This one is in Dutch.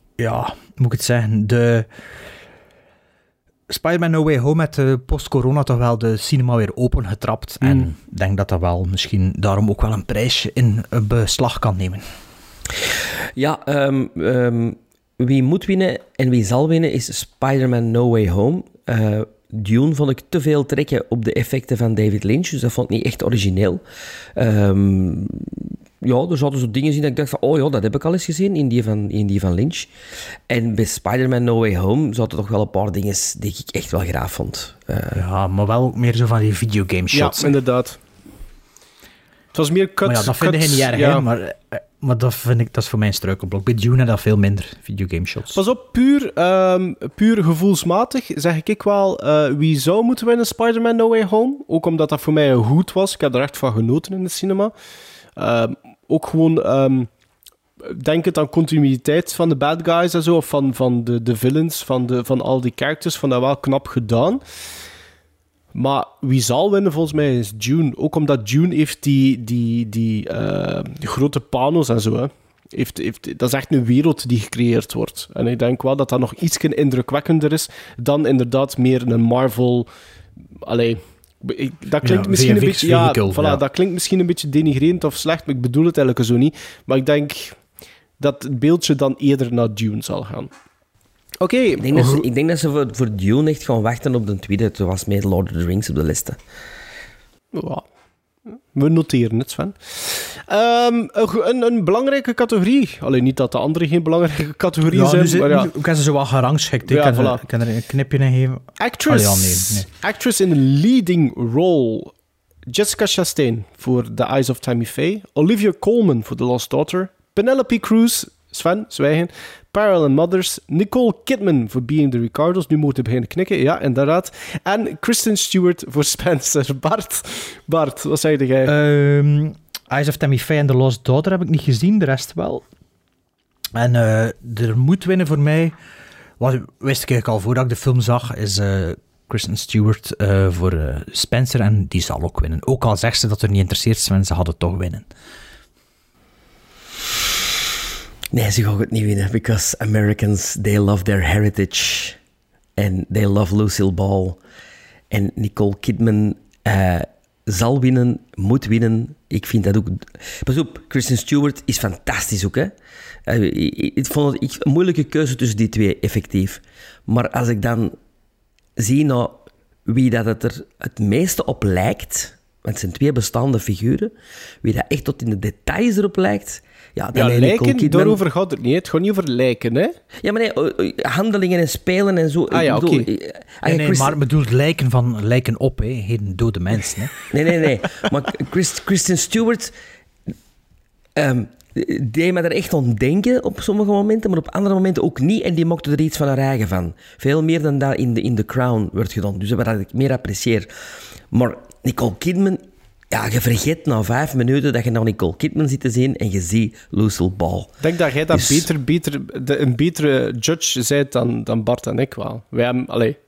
ja, hoe moet ik het zeggen, de... Spider-Man No Way Home met de post-corona toch wel de cinema weer opengetrapt. En ik denk dat dat wel misschien daarom ook wel een prijsje in eh, beslag kan nemen. Ja, ehm, ehm, wie moet winnen en wie zal winnen is Spider-Man No Way Home. Eh, Dune vond ik te veel trekken op de effecten van David Lynch, dus dat vond ik niet echt origineel. Ehm, ja, er zaten zo dingen in dat ik dacht van, oh ja, dat heb ik al eens gezien in die van, in die van Lynch. En bij Spider-Man No Way Home zaten toch wel een paar dingen die ik echt wel graag vond. Eh, Ja, maar wel ook meer zo van die videogame shots. Ja, inderdaad. Het was meer cut. maar ja, dat vind cut, ik niet erg, ja. hè, maar, eh, maar dat vind ik, dat is voor mij een struikelblok. Bij Dune dat veel minder, videogame shots. Pas op, puur, ehm, puur gevoelsmatig zeg ik wel eh, wie zou moeten winnen Spider-Man No Way Home. Ook omdat dat voor mij een goed was. Ik heb er echt van genoten in het cinema. Ehm, ook gewoon ehm denkend aan continuïteit van de bad guys en zo, of van, van de, de villains, van, de, van al die characters, van dat wel knap gedaan. Maar wie zal winnen volgens mij is June. Ook omdat June heeft die, die, die, eh, die grote panos en zo. Hè. Heeft, heeft, dat is echt een wereld die gecreëerd wordt. En ik denk wel dat dat nog iets indrukwekkender is dan inderdaad meer een Marvel. Allee, ik- dat klinkt Ja, misschien een beetje. Ja, vehicle, voilà, ja. dat klinkt misschien een beetje denigrerend of slecht, maar ik bedoel het eigenlijk zo niet. Maar ik denk dat het beeldje dan eerder naar Dune zal gaan. Oké, ik, denk dat ze, ik denk dat ze voor, voor Dune echt gaan wachten op de tweede. Het was meer Lord of the Rings op de liste. Ja. We noteren het, Sven. Ehm, een, go- een, een belangrijke categorie. Alleen niet dat de andere geen belangrijke categorieën Ja, zijn, nu zit, maar ja. nu- ik heb ze zo wel gerangschikt. hè. Ja, ik, kan er, voilà. ik kan er een knipje in geven. Actress. Ja, nee, nee. Actress in een leading role. Jessica Chastain voor The Eyes of Tammy Faye. Olivia Colman voor The Lost Daughter. Penelope Cruz, Sven, zwijgen. Parallel Mothers. Nicole Kidman voor Being the Ricardos. Nu moet je beginnen knikken, ja, inderdaad. En Kristen Stewart voor Spencer. Bart, Bart wat zei jij? Ehm, Eyes of Tammy Faye en The Lost Daughter heb ik niet gezien, de rest wel. En eh, er moet winnen voor mij Wat wist ik eigenlijk al voordat ik de film zag, is eh, Kristen Stewart eh, voor Spencer en die zal ook winnen. Ook al zegt ze dat er niet interesseert ze hadden toch winnen. Nee, ze gaan het niet winnen. Because Americans, they love their heritage. And they love Lucille Ball. En Nicole Kidman eh, zal winnen, moet winnen. Ik vind dat ook... Pas op, Kristen Stewart is fantastisch ook, hè. Eh, ik, ik- vond het een moeilijke keuze tussen die twee, effectief. Maar als ik dan zie nou wie dat het er het meeste op lijkt... Want het zijn twee bestaande figuren. Wie dat echt tot in de details erop lijkt... Ja, dan Ja, lijken, Kidman. daarover gaat het niet. Het gaat niet over lijken, hè. Ja, maar nee, eh, eh, handelingen en spelen en zo. Ah ja, oké. eh, Nee, je nee, Chris- maar het bedoelt lijken van lijken op, hè. Geen dode mensen, hè. Nee, nee, nee. Maar Chris, Kristen Stewart ehm deed me er echt aan denken op sommige momenten, maar op andere momenten ook niet. En die mochten er iets van haar eigen van. Veel meer dan dat in The, in the Crown werd gedaan. Dus wat ik meer apprecieer. Maar Nicole Kidman... Ja, je vergeet na vijf minuten dat je naar Nicole Kidman zit te zien en je ziet Lucille Ball. Ik denk dat jij dat Dus- beter, beter, de, een betere judge bent dan, dan Bart en ik wel. Wij hebben, allee,